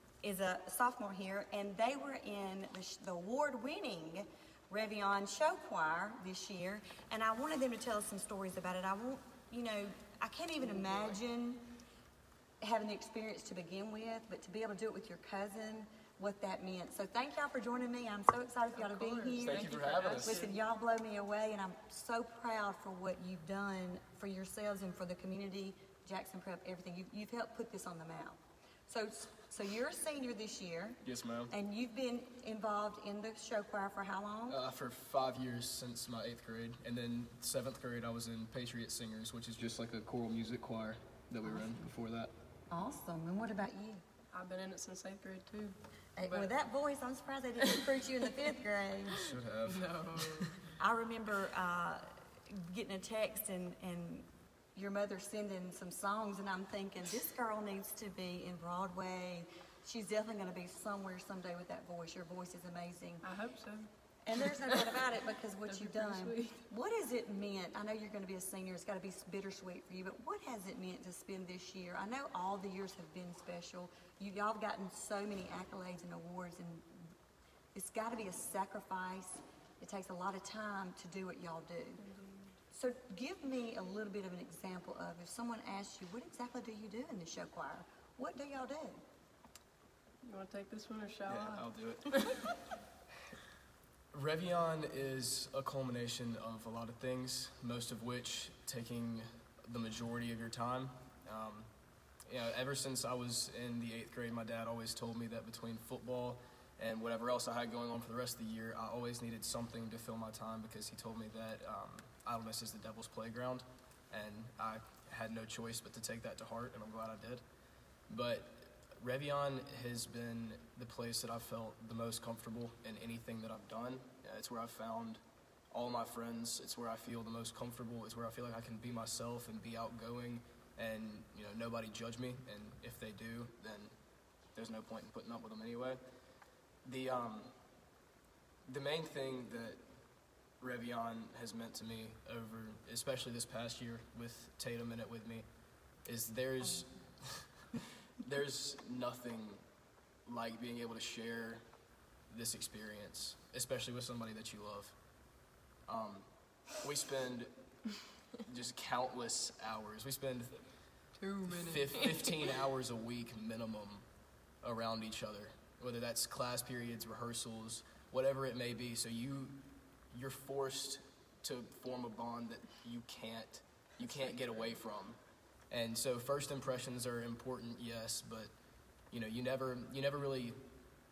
is a sophomore here, and they were in the, the award-winning Reveillon Show Choir this year, and I wanted them to tell us some stories about it. I want, you know, I can't even imagine having the experience to begin with, but to be able to do it with your cousin, what that meant. So thank y'all for joining me. I'm so excited for y'all to be here. Thank you for having us. Listen, y'all blow me away, and I'm so proud for what you've done for yourselves and for the community, Jackson Prep, everything. You've, you've helped put this on the map. So, so you're a senior this year. Yes, ma'am. And you've been involved in the show choir for how long? Uh, for five years since my eighth grade, and then seventh grade I was in Patriot Singers, which is just like a choral music choir that we ran before that. Awesome. And what about you? I've been in it since eighth grade too. Hey, But- with that voice, I'm surprised they didn't recruit you in the fifth grade. Should have. No. I remember uh, getting a text and, and your mother sending some songs, and I'm thinking, this girl needs to be in Broadway. She's definitely going to be somewhere someday with that voice. Your voice is amazing. I hope so. And there's no doubt about it because what That'd you've be done. sweet. What has it meant? I know you're going to be a senior. It's got to be bittersweet for you, but what has it meant to spend this year? I know all the years have been special. You, y'all have gotten so many accolades and awards, and it's got to be a sacrifice. It takes a lot of time to do what y'all do. So give me a little bit of an example of if someone asks you, what exactly do you do in the show choir? What do y'all do? You want to take this one or shall Yeah, I? I'll do it. Reveillon is a culmination of a lot of things, most of which taking the majority of your time. Um, you know, ever since I was in the eighth grade, my dad always told me that between football and whatever else I had going on for the rest of the year, I always needed something to fill my time because he told me that um, idleness is the devil's playground, and I had no choice but to take that to heart, and I'm glad I did. But Reveillon has been the place that I've felt the most comfortable in anything that I've done. It's where I've found all my friends. It's where I feel the most comfortable. It's where I feel like I can be myself and be outgoing, and you know nobody judge me. And if they do, then there's no point in putting up with them anyway. The um, the main thing that Reveillon has meant to me over, especially this past year with Tatum in it with me, is there's there's nothing like being able to share this experience, especially with somebody that you love. Um, we spend just countless hours. We spend Two minutes. fif- 15 hours a week minimum around each other, whether that's class periods, rehearsals, whatever it may be. So you you're forced to form a bond that you can't you can't get away from. And so first impressions are important, yes, but you know, you never you never really